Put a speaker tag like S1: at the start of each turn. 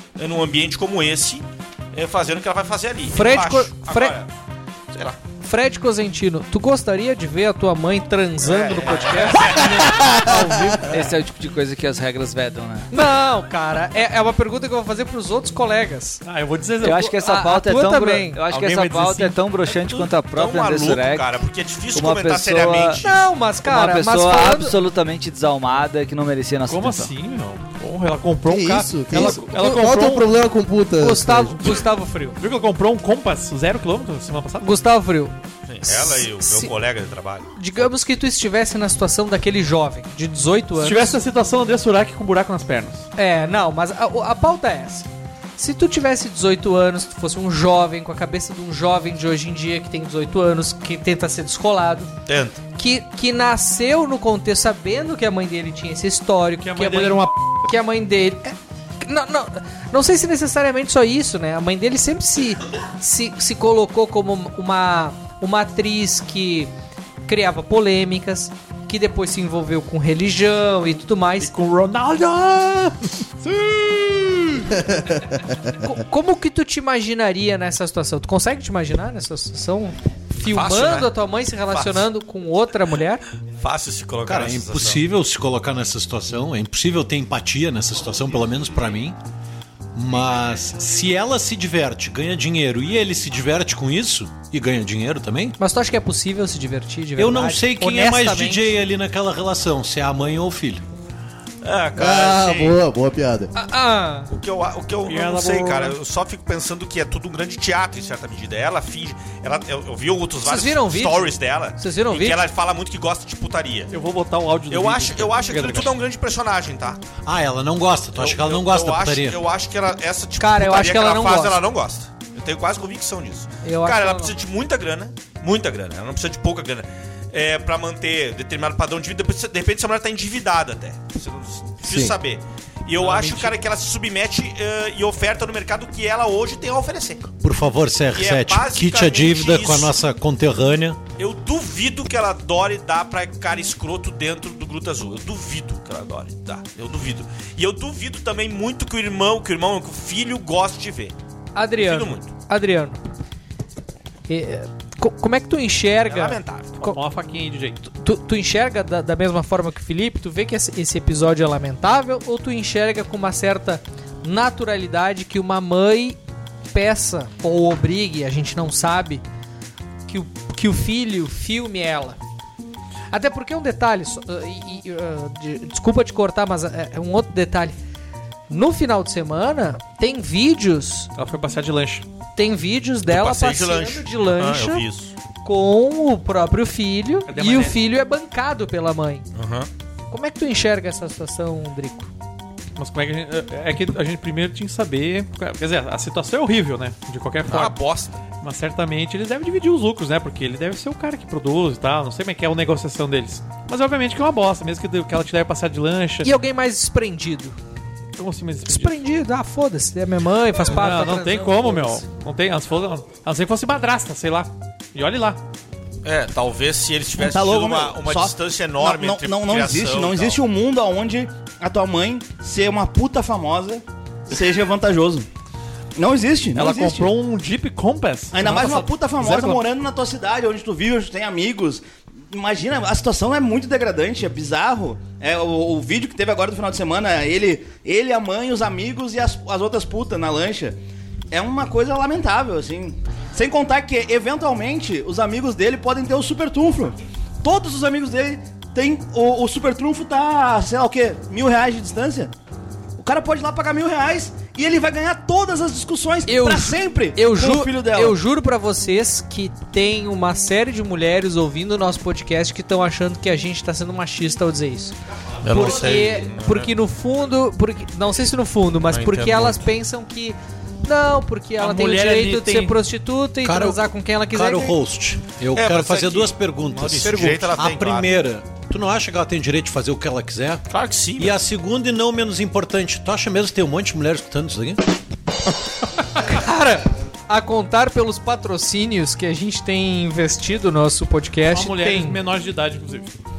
S1: é, num ambiente como esse é, fazendo o que ela vai fazer ali. Eu
S2: Fred
S1: acho.
S2: Co- Fre-
S1: Agora, sei lá.
S2: Fred Cosentino, tu gostaria de ver a tua mãe transando no podcast?
S3: Esse é o tipo de coisa que as regras vedam, né?
S2: Não, cara, é, é uma pergunta que eu vou fazer pros outros colegas.
S4: Ah, eu vou dizer.
S3: Eu acho que
S2: A-
S3: essa
S2: a
S3: pauta
S2: tua
S3: é tão bro-
S2: também.
S3: Eu acho que
S4: Alguém vai
S3: essa
S4: dizer
S3: pauta é
S5: assim,
S4: sim?
S3: tão broxante quanto
S5: tá
S3: a própria
S5: um
S1: Tão
S3: André
S1: maluco,
S3: Surek.
S1: cara, porque é difícil
S3: Uma
S1: comentar
S3: pessoa-
S1: seriamente.
S2: Não, mas cara,
S3: uma pessoa
S2: mas falando...
S3: absolutamente desalmada que não merecia nossa
S4: Como
S3: atenção.
S4: assim, meu? Porra, ela comprou
S6: Que
S4: um carro.
S6: isso? Que
S4: ela
S6: isso?
S4: ela
S6: Qual o teu
S4: comprou. Um...
S6: problema com puta?
S2: Gustavo, Gustavo Frio.
S4: Viu que ela comprou um Compass zero quilômetro semana passada?
S2: Gustavo Frio,
S1: Ela e o meu
S2: Se-
S1: colega de trabalho.
S2: digamos que tu estivesse na situação daquele jovem de 18 anos.
S4: Se tivesse a situação André Surak com buraco nas pernas.
S2: É, não, mas a, a pauta é essa. Se tu tivesse 18 anos, tu fosse um jovem, com a cabeça de um jovem de hoje em dia que tem 18 anos, que tenta ser descolado,
S1: Tenta.
S2: que, que nasceu no contexto sabendo que a mãe dele tinha esse histórico,
S4: Que a mãe dele era uma p.
S2: que a mãe dele. é, Não, não, não sei se necessariamente só isso, né? A mãe dele sempre se, se, se colocou como uma, uma atriz que criava polêmicas, que depois se envolveu com religião e tudo mais.
S4: Com Ronaldo!
S2: Co- Como que tu te imaginaria nessa situação? Tu consegue te imaginar nessa situação? Filmando
S1: né?
S2: a tua mãe se relacionando com outra mulher?
S1: Fácil se colocar
S7: Cara, é
S1: nessa situação.
S7: impossível se colocar nessa situação, é impossível ter empatia nessa situação, pelo menos pra mim. Mas se ela se diverte, ganha dinheiro e ele se diverte com isso e ganha dinheiro também,
S2: Mas tu acha que é possível se divertir de verdade?
S7: eu não sei quem é mais
S2: Honestamente?
S7: DJ ali naquela relação, se é a mãe ou o filho.
S1: Ah, cara,
S6: Ah,
S1: sim.
S6: boa, boa piada.
S2: Ah, ah.
S1: O que eu, o que eu
S4: E
S1: não
S4: ela
S1: sei,
S4: boa,
S1: cara,
S4: né?
S1: eu só fico pensando que é tudo um grande teatro, em certa medida. Ela finge. Ela, eu, eu vi outros
S2: Vocês
S1: vários
S2: viram o vídeo?
S1: stories dela.
S2: Vocês viram o
S1: em que
S2: vídeo?
S1: ela fala muito que gosta de putaria.
S4: Eu vou botar um áudio do
S1: Eu
S4: vídeo.
S1: acho, eu acho que
S4: Obrigado,
S1: tudo é um grande personagem, tá?
S7: Ah, ela não gosta, tu acha
S1: Eu-
S7: que ela não
S1: eu- eu
S7: gosta da
S1: acho-
S7: putaria?
S1: eu acho que ela, essa tipo
S2: Cara, eu
S1: putaria
S2: acho que ela não
S1: faz,
S2: gosta.
S1: ela não gosta. Eu tenho quase convicção disso.
S2: Eu acho
S1: cara,
S2: que
S1: ela
S2: ela
S1: precisa de muita grana, muita grana. Ela não precisa de pouca grana. É, pra manter determinado padrão de vida. Depois, De repente, essa mulher tá endividada até. Você não precisa
S6: Sim.
S1: saber. E eu acho, cara, que ela se submete eh, e oferta no mercado o que ela hoje tem a oferecer.
S7: Por favor, CR7,
S1: basicamente
S7: quite a dívida com a
S1: isso.
S7: nossa conterrânea.
S1: Eu duvido que ela adore dar pra cara escroto dentro do Gruta Azul. Eu duvido que ela adore, tá? Eu duvido. E eu duvido também muito que o irmão, que o irmão, que o filho goste de ver.
S2: Adriano.
S1: Duvido muito.
S2: Adriano. E, eh, co- como é que tu
S1: É
S2: enxerga?
S1: lamentável.
S4: Botar uma faquinha aí, DJ.
S2: Tu, tu enxerga da, da mesma forma que o Felipe? Tu vê que esse, esse episódio é lamentável ou tu enxerga com uma certa naturalidade que uma mãe peça ou obrigue, a gente não sabe, que o, que o filho filme ela? Até porque um detalhe, só- ah, e- e, ah, de- desculpa te cortar, mas é, é um outro detalhe. No final de semana, tem vídeos,
S1: um-
S4: Ela foi passear de lanche.
S2: tem vídeos dela
S1: Passeio
S2: passeando de lancha,
S1: Ah, eu vi isso.
S2: com o próprio filho
S4: Cadê a
S2: e o
S4: mané?
S2: filho é bancado pela mãe. Como é que tu enxerga essa situação, Drico?
S4: Mas como é que a gente. É que a gente primeiro tinha que saber. Quer dizer, a situação é horrível, né? De qualquer
S1: Tá uma
S4: forma.
S1: bosta.
S4: Mas certamente eles devem dividir os lucros, né? Porque ele deve ser o cara que produz e tal. Não sei como é que é a negociação deles. Mas obviamente que é uma bosta, mesmo que, que ela te deve passar de lancha.
S2: E alguém mais desprendido?
S4: Como assim, mas
S2: Desprendido, ah, foda-se, é minha mãe, faz parte.
S4: Não,
S2: tá
S4: não tem
S2: transando,
S4: como, meu.
S2: foda-se.
S4: Não tem. As foda- A não ser que fosse madrasta, sei lá. E olhe lá.
S1: É, talvez se eles tivessem
S8: Tá louco,
S1: tido uma,
S8: meu.
S1: uma
S8: Só-
S1: distância enorme
S8: Não,
S1: entre
S8: não, não, não
S1: criação
S8: existe,
S1: e
S8: não
S1: tal.
S8: existe um mundo onde a tua mãe ser uma puta famosa seja vantajoso. Não existe, não
S4: Ela
S8: existe.
S4: comprou um Jeep Compass.
S8: Ainda mais uma
S4: Nossa,
S8: puta famosa
S4: zero conta.
S8: morando na tua cidade, onde tu vive, onde tu tem amigos. Imagina, a situação é muito degradante, é bizarro. É o, o vídeo que teve agora do final de semana, é ele, ele, a mãe, os amigos e as, as outras putas na lancha. É uma coisa lamentável, assim. Sem contar que, eventualmente, os amigos dele podem ter o super trunfo. Todos os amigos dele têm. O, o super trunfo tá, sei lá o quê, mil reais de distância. O cara pode ir lá pagar mil reais e ele vai ganhar todas as discussões
S2: Eu
S8: pra
S2: ju-
S8: sempre
S2: Eu,
S8: com
S2: ju
S8: o filho dela.
S2: eu juro pra vocês que tem uma série de mulheres ouvindo o nosso podcast que estão achando que a gente tá sendo machista ao dizer isso.
S1: Eu não
S2: porque,
S1: sei, né?
S2: porque no fundo, porque, não sei se no fundo, mas
S1: Não
S2: porque
S1: entendo
S2: elas pensam que não, porque ela tem o
S4: mulher
S2: direito
S4: ali
S2: de
S4: tem-
S2: ser prostituta e
S7: Cara,
S2: transar com quem ela quiser.
S7: Caro
S2: E-
S7: host, eu
S1: É,
S7: quero
S1: mas
S7: fazer
S1: aqui,
S7: duas perguntas.
S1: Maurício,
S7: Pergunta.
S1: direito ela
S7: a
S1: tem, claro.
S7: primeira, tu não acha que ela tem direito de fazer o que ela quiser?
S1: Claro que sim.
S7: E a segunda e não menos importante, tu acha mesmo que tem um monte de mulheres escutando isso aqui?
S2: Cara, a contar pelos patrocínios que a gente tem investido no nosso podcast,
S4: Só mulheres
S2: tem.
S4: menores de idade, inclusive.